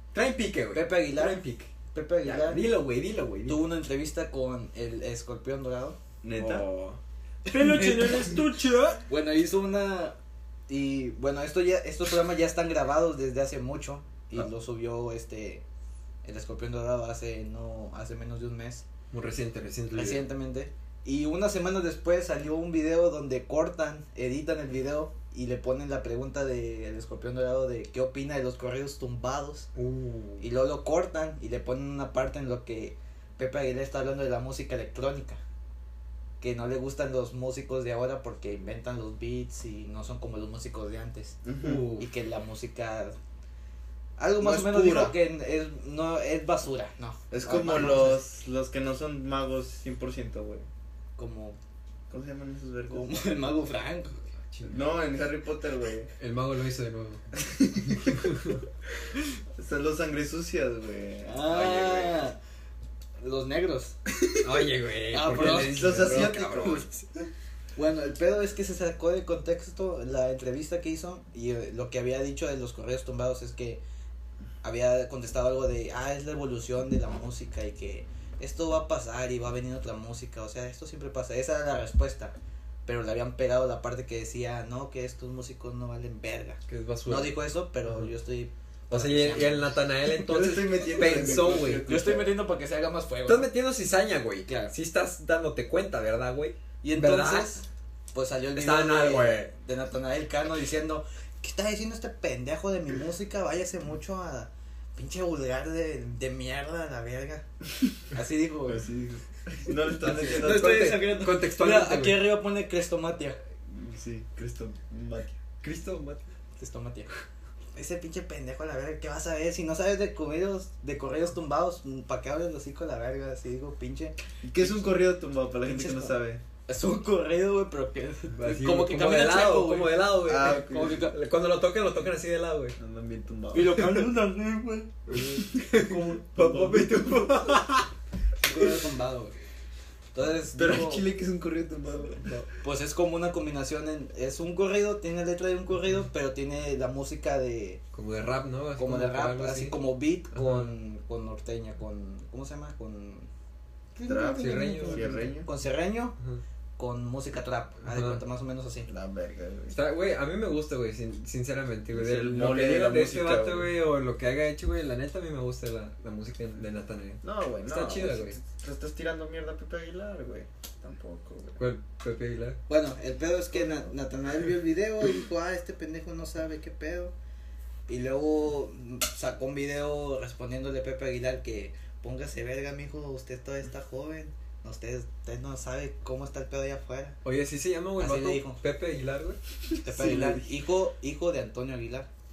Traen pique, güey. Pepe Aguilar- Traen pique. Pepe Ya, Aguilar Dilo, güey, dilo, güey. dilo. tuvo una entrevista con el escorpión dorado. ¿Neta? Oh. Peluche en el estuche. Bueno, hizo una y bueno, esto ya estos programas ya están grabados desde hace mucho y Ah. lo subió este el escorpión dorado hace no hace menos de un mes Muy reciente, reciente. recientemente y una semana después salió un video donde cortan, editan el video y le ponen la pregunta del escorpión dorado de qué opina de los corridos tumbados. Uh. y luego lo cortan y le ponen una parte en lo que Pepe Aguilar está hablando de la música electrónica que no le gustan los músicos de ahora porque inventan los beats y no son como los músicos de antes Ujú. y que la música algo No más es o menos pura. dijo que es no es basura no Es Ah, como no, no, los, los que no son magos 100%, güey. como ¿Cómo se llaman esos vergos? como el mago Franco No, en Harry Potter, güey. El mago lo hizo de nuevo. Están los sangresucias, güey. ah los negros Oye, güey. Ah, ¿por qué bro. le dices, Los bro, asiáticos. cabrón? güey. Bueno, el pedo es que se sacó de contexto la entrevista que hizo y eh, lo que había dicho de los correos tumbados es que había contestado algo de, ah, es la evolución de la música y que esto va a pasar y va a venir otra música, o sea, esto siempre pasa, esa era la respuesta, pero le habían pegado la parte que decía, no, que estos músicos no valen verga. Que es basura. No dijo eso, pero Ajá. yo estoy... O sea, y el, y el Natanael entonces Yo le estoy metiendo pensó, en el güey. negocio. Yo estoy metiendo para que se haga más fuego. Estás metiendo cizaña, güey. Claro. Si estás dándote cuenta, ¿verdad, güey? Y ¿Verdad? entonces, pues salió el video Estaba eh. mal, güey. de, de Natanael Cano diciendo, ¿qué está diciendo este pendejo de mi música? Váyase mucho a pinche vulgar de, de mierda, a la verga. Así dijo, güey. Así. No le están metiendo No estoy Conte- desagrando. Contextualmente. Mira, aquí güey. arriba pone crestomatia. Sí, Cristo, mate. Cristo, mate. Crestomatia. Ese pinche pendejo a la verga, ¿qué vas a ver? Si no sabes de corridos, de corridos tumbados, ¿para qué hablas así con la verga? Así digo, pinche. ¿Y ¿Qué es un corrido tumbado para la gente que no Pinches- sabe? Es un corrido, güey, pero que. Así, como que como de camina lado, chaco, güey. como de lado, güey. Ah, Como que ca- Cuando lo tocan, lo tocan así de lado, güey. Andan bien tumbados. Y lo cambian así, güey. Como Papá, papá me me tumbado. Corrido tumbado, güey. Entonces, Pero digo, en Chile que es un corrido tumbado. güey. pues es como una combinación, en- es un corrido, tiene letra de un corrido, pero tiene la música de, Como de rap, ¿no? Así como de rap, algo así, como beat, Ajá. con, con norteña, con, ¿cómo se llama? Con, Trap, Cierreño. Cierreño. con serreño, Ajá. con música trap, haz de Ajá. cuenta, más o menos así. La verga, güey. Está, güey, a mí me gusta, güey, sin- sinceramente, güey. Es de- el Lo mole que de diga la de este música, vato, güey. güey, o lo que haya hecho, güey, la neta a mí me gusta la, la música de Natanael. No, güey, no. Está chida, güey. güey. Te estás tirando mierda a Pepe Aguilar, güey. Tampoco, güey. ¿Cuál? Pepe Aguilar. Bueno, el pedo es que Na- Natanael vio el video y dijo, ah, este pendejo no sabe qué pedo. Y luego mm, sacó un video respondiéndole a Pepe Aguilar que póngase verga, mijo, usted todavía está joven. Usted, usted no sabe cómo está el pedo allá afuera. Oye, sí se llama, güey, el Así le vato dijo. Pepe Aguilar, güey. Pepe Sí, Aguilar, güey. hijo, hijo de Antonio Aguilar.